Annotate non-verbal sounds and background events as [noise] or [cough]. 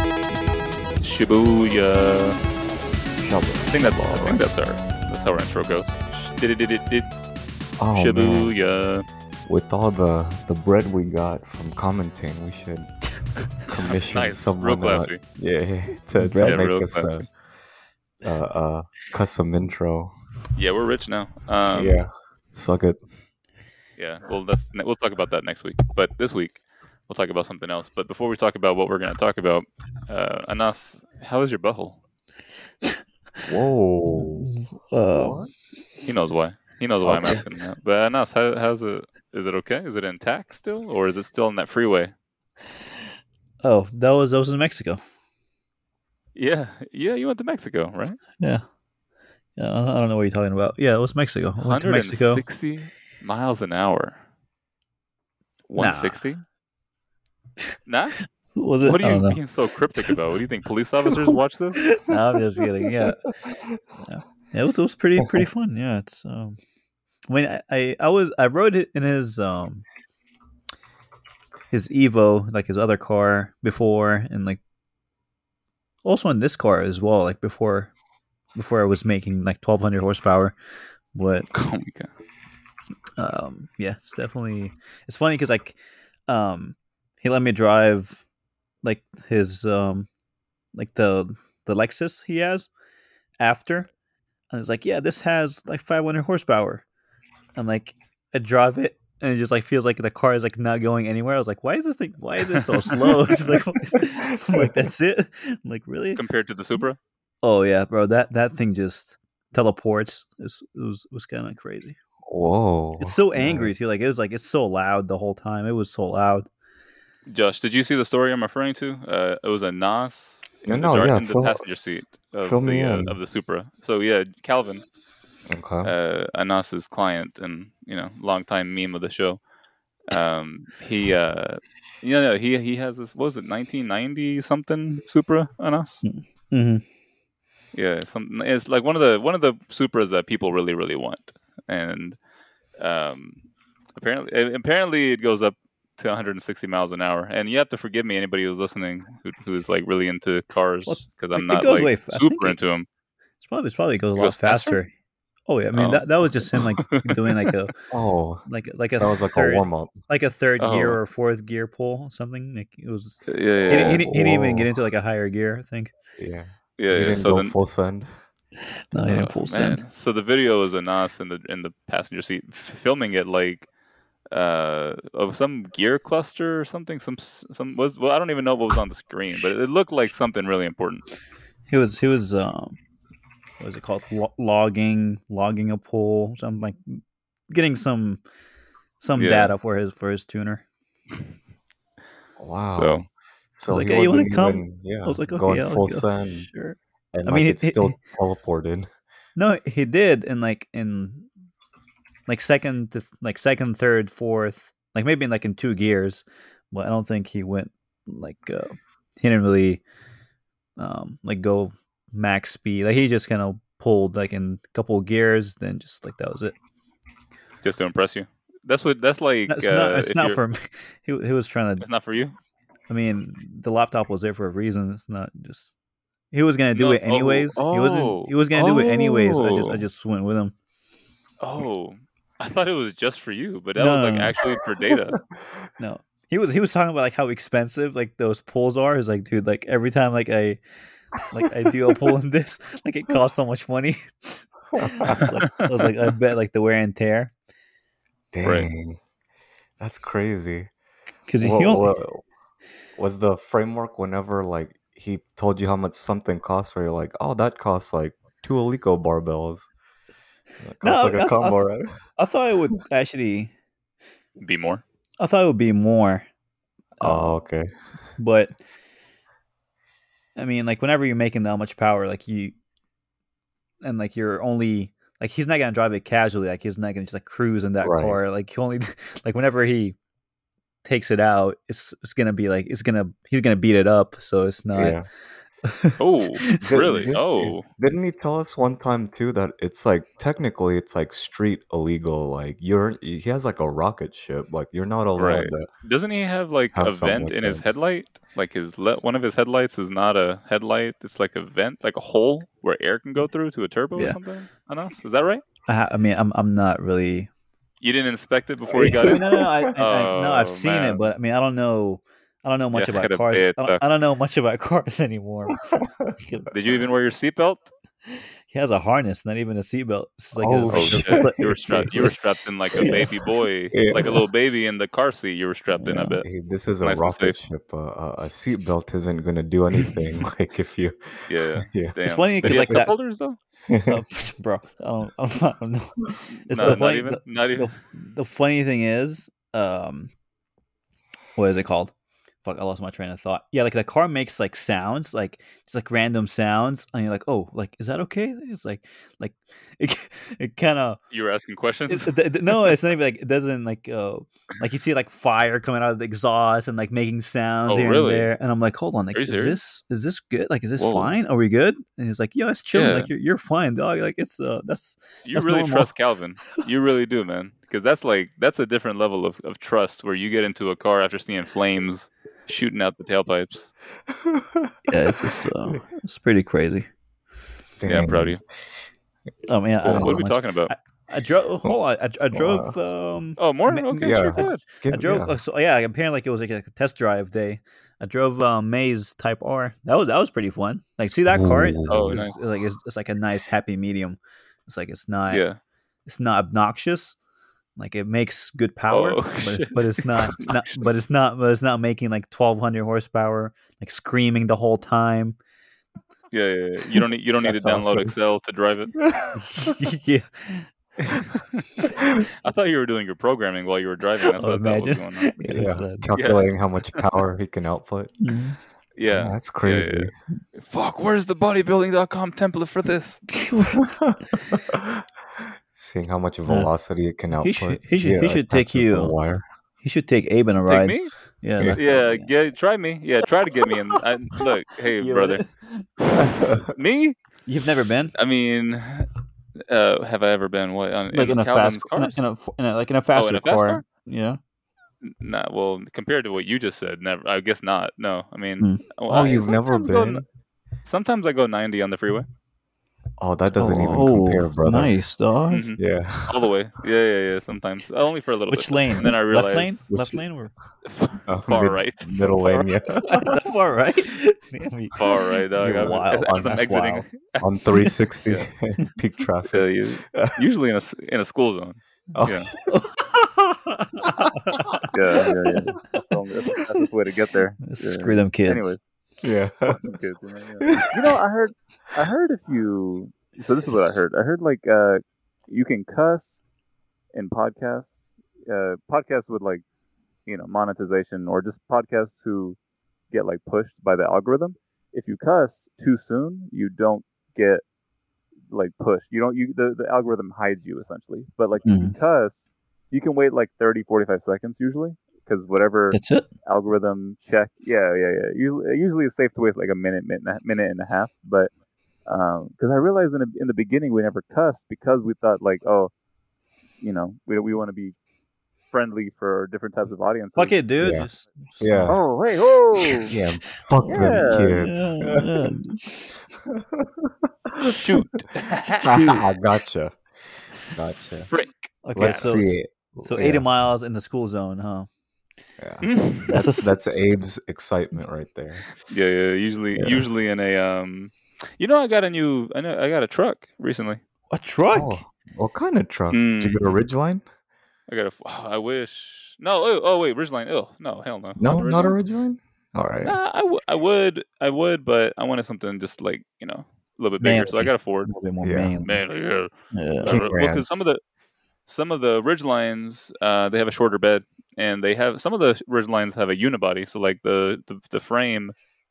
Shibuya. I think that's I think that's our that's how our intro goes. Did it did it did Oh man, Shibuya. with all the the bread we got from commenting, we should [laughs] commission Nice, someone real classy. yeah, to, [laughs] to Yeah, real make us a, classy. a, a custom intro. Yeah, we're rich now. Um, yeah, suck it. Yeah, well, that's we'll talk about that next week. But this week, we'll talk about something else. But before we talk about what we're going to talk about, uh, Anas, how is your butthole? Whoa. Uh, He knows why. He knows why I'm asking that. But Anas, how, how's it? Is it okay? Is it intact still, or is it still in that freeway? oh, that was that was in Mexico. Yeah, yeah. You went to Mexico, right? Yeah. Yeah, I don't know what you're talking about. Yeah, it was Mexico. I went to Mexico. 160 miles an hour. 160? [laughs] Nah. Was it? What are you being so cryptic about? What do you think? Police [laughs] officers watch this? No, I'm just kidding. Yeah. yeah. Yeah, It was it was pretty pretty fun. Yeah, it's um when I, I I was I rode it in his um his Evo, like his other car before and like also in this car as well, like before before I was making like twelve hundred horsepower. But [laughs] Oh my god. um yeah it's definitely it's funny because like um he let me drive like his um like the the lexus he has after and it's like yeah this has like 500 horsepower and like i drive it and it just like feels like the car is like not going anywhere i was like why is this thing why is it so slow [laughs] it's like, what is- [laughs] I'm like that's it I'm like really Compared to the Supra? oh yeah bro that that thing just teleports it was it was kind of crazy Whoa. it's so nice. angry too. Like it was like it's so loud the whole time. It was so loud. Josh, did you see the story I'm referring to? Uh, it was Anas in, No, the, no, dar- yeah, in the fill- passenger seat of the uh, of the Supra. So yeah, Calvin, Okay. uh, Anas's client and you know longtime meme of the show. Um, he uh, you know he he has this what was it 1990 something Supra Anas? Mm-hmm. Yeah, some it's like one of the one of the Supras that people really really want, and um, apparently apparently it goes up to 160 miles an hour. And you have to forgive me, anybody who's listening who, who's like really into cars, because it- I'm not like way f- I think super it- into them. It's probably it's probably goes a It lot goes faster? faster. Oh yeah, I mean Oh. that that was just him like doing like a [laughs] oh, like like a that was like third, a warm up. like a third gear Oh. or fourth gear pull something. Like it was. Yeah, He, yeah, didn't- yeah. he, didn't- he didn't even get into like a higher gear. I think. Yeah. yeah, you yeah. didn't So go then, full send. [laughs] No, he didn't Oh, full man. send. So the video is Anas in the in the passenger seat filming it like uh of some gear cluster or something some some was well I don't even know what was on the screen but it looked like something really important. He was he was um, what is it called? Lo- logging logging a pull. Something like getting some some Yeah. data for his for his tuner. Wow. So So, like, "Hey, you wanna come?" even, yeah, I was like, okay, going yeah, full go. send, [laughs] Sure. and I like mean, it it- it- still it- teleported. No, he did in like in like second to like second, third, fourth, like maybe in like in two gears, but I don't think he went like uh he didn't really um like go max speed. Like he just kind of pulled like in a couple of gears, then just like that was it. just to impress you. That's what that's like. It's uh, not. It's not for [laughs] me. He he was trying to. It's not for you. I mean, the laptop was there for a reason. It's not just. He was gonna do No, it oh, anyways. he wasn't. He was gonna do it anyways. I just. I oh. just went with him. Oh, I thought it was just for you, but that No, was like no. actually for data. [laughs] No, he was he was talking about like how expensive like those pulls are. He's like, dude, like every time like I like I do a pull in this, like it costs so much money. I was [laughs] like, I was like, I [laughs] bet like the wear and tear Dang, Right. that's crazy. because he What- only what- was the framework whenever like he told you how much something costs? Where you're like, oh, that costs like two Eleiko barbells. No, like I- a combo, I- right? I thought it would actually. Be more. I thought it would be more. Oh, um, okay. but I mean, like whenever you're making that much power, like you, and like you're only like he's not gonna drive it casually. Like he's not gonna just like cruise in that Right. car. Like he only [laughs] like whenever he takes it out, it's it's gonna be like it's gonna he's gonna beat it up. So it's not Yeah. Oh, [laughs] really? did- Oh, Didn't he tell us one time too that it's like technically it's like street illegal? Like you're he has like a rocket ship. Like you're not allowed Right. to. doesn't he have like Have a vent like in his that. headlight? Like his le- one of his headlights is not a headlight; it's like a vent, like a hole where air can go mm. through to a turbo or something. Anas, is that right? I, I mean, I'm I'm not really. You didn't inspect it before you [laughs] got no, in. no, no, I, I, I, no. I've Oh, seen man. it, but I mean, I don't know. I don't know much Yeah, about cars. I don't, I don't know much about cars [laughs] anymore. [laughs] Did you even wear your seatbelt? [laughs] he has a harness, not even a seatbelt. It's like Oh, it's Oh shit! it's like- you were strapped. You were strapped in like a baby boy, Yeah. like a little baby in the car seat. You were strapped in. a bit. Hey, this is a Nice and rocket ship. Uh, a, a seatbelt isn't gonna do anything. like if you, Yeah. yeah. Damn. funny because he like have cup that- holders though? Uh, bro, I don't, I'm not, I'm not- It's no, the not funny, even. the, not even. the, the funny thing is, um, what is it called? Fuck, I lost my train of thought. Yeah, like the car makes like sounds, like just like random sounds, and you're like, oh, like is that okay? It's like, like [laughs] it, it kind of you were asking questions. It's, th- no, it's not even like it doesn't like uh like you see like fire coming out of the exhaust and like making sounds Oh, here really? and there, and I'm like, hold on, like is serious? this is this good? Like is this Whoa. fine? Are we good? And he's like, yeah, it's chill. Yeah. Like you're you're fine, dog. Like it's uh that's you that's really normal. trust Calvin. You really do, man. Because that's like that's a different level of, of trust where you get into a car after seeing flames shooting out the tailpipes. [laughs] yeah, it's just uh, it's pretty crazy. Yeah, I'm proud of you. Oh man, I Well, don't what are we much. talking about? I drove. Hold on, I, I drove. Um, Oh, more? Ma- Okay, yeah. sure, go ahead. I drove. yeah. uh, So yeah, apparently like it was like a test drive day. I drove um, Maze Type R. That was that was pretty fun. Like see that car? Ooh. Oh, it's, nice. like it's, it's like a nice happy medium. It's like it's not Yeah. it's not obnoxious. Like it makes good power, Oh, but, it's, [laughs] but it's not it's not [laughs] but it's not but it's not making like twelve hundred horsepower, like screaming the whole time. Yeah, yeah, yeah. You don't need you don't need to download awesome. Excel to drive it. [laughs] yeah, I thought you were doing your programming while you were driving. That's Oh, what I thought was imagine. going on. yeah, yeah, it's, calculating how much power he can output. mhm. Yeah. that's yeah, crazy. Fuck, where's the bodybuilding.com template for this? Seeing how much velocity it can output. He should- he should- he should take attach it to you- Wire. He should take Abe on a ride. Take me? Yeah, Yeah. that- Yeah, get try me. Yeah, try to get me in. I, look, [laughs] hey You- brother, [laughs] me? You've never been I mean, uh, have I ever been what on like in, a Calvin's fast in a, in a, in a- like in a faster a fast car. car? Yeah. Nah, well, compared to what you just said, never. I guess not. No, I mean, Hmm. well, Oh, I- you've never sometimes go- been? sometimes I go ninety on the freeway, Oh, that doesn't even Oh, compare, brother. Nice dog. Mhm. Yeah. all the way. Yeah, yeah, yeah. Sometimes only for a little Which bit. lane? And then I realized Left lane? Which- Left lane or Uh, [laughs] far mid- right, Middle lane, yeah. [laughs] far right? [laughs] Damn, far right, dog. You're I'm- wild. as I'm exiting, wild. On 360 Yeah. peak tell traffic. you, usually in a s- in a school zone. Oh. Yeah. Yeah, yeah, yeah. That's, that's the way to get there. Yeah. Screw them kids. Anyways, Yeah. [laughs] you, know, yeah. you know, I heard, I heard if you, so this is what I heard. I heard like uh, you can cuss in podcasts, uh, podcasts with like, you know, monetization or just podcasts who get like pushed by the algorithm. If you cuss too soon, you don't get like pushed. You don't. You the, the algorithm hides you essentially. But like if you cuss, you can wait like 30, 45 seconds usually because whatever That's it. algorithm check. Yeah, yeah, yeah. Usually, usually it's safe to wait like a minute, minute, and a- minute and a half. But um, because I realized in the, in the beginning we never cussed because we thought like, oh, you know, we we want to be friendly for different types of audiences. Fuck it, dude. Yeah. Just, just- Yeah. Oh, hey, oh, [laughs] Yeah. Fuck Yeah. them kids. Yeah, yeah. [laughs] shoot, [laughs] I gotcha. Gotcha. frick. Okay, Let's so see. so Yeah. 80 miles in the school zone, huh? Yeah. yeah, [laughs] That's that's Abe's excitement right there. yeah. Usually, Yeah. usually in a um, you know, I got a new, I know, I got a truck recently. A truck? Oh, what kind of truck? Did you Mm. get a Ridgeline? I got a. I wish. No. Oh, oh wait, Ridgeline. Oh no, hell no. No, not a Ridgeline. Ridgeline. All right. Nah, I, w- I would, I would, but I wanted something just like you know a little bit bigger. So I got a Ford. A little bit more Yeah. manly. Man, yeah. Yeah. King Uh, because some of the some of the Ridgelines uh, they have a shorter bed and they have some of the Ridgelines have a unibody so like the, the the frame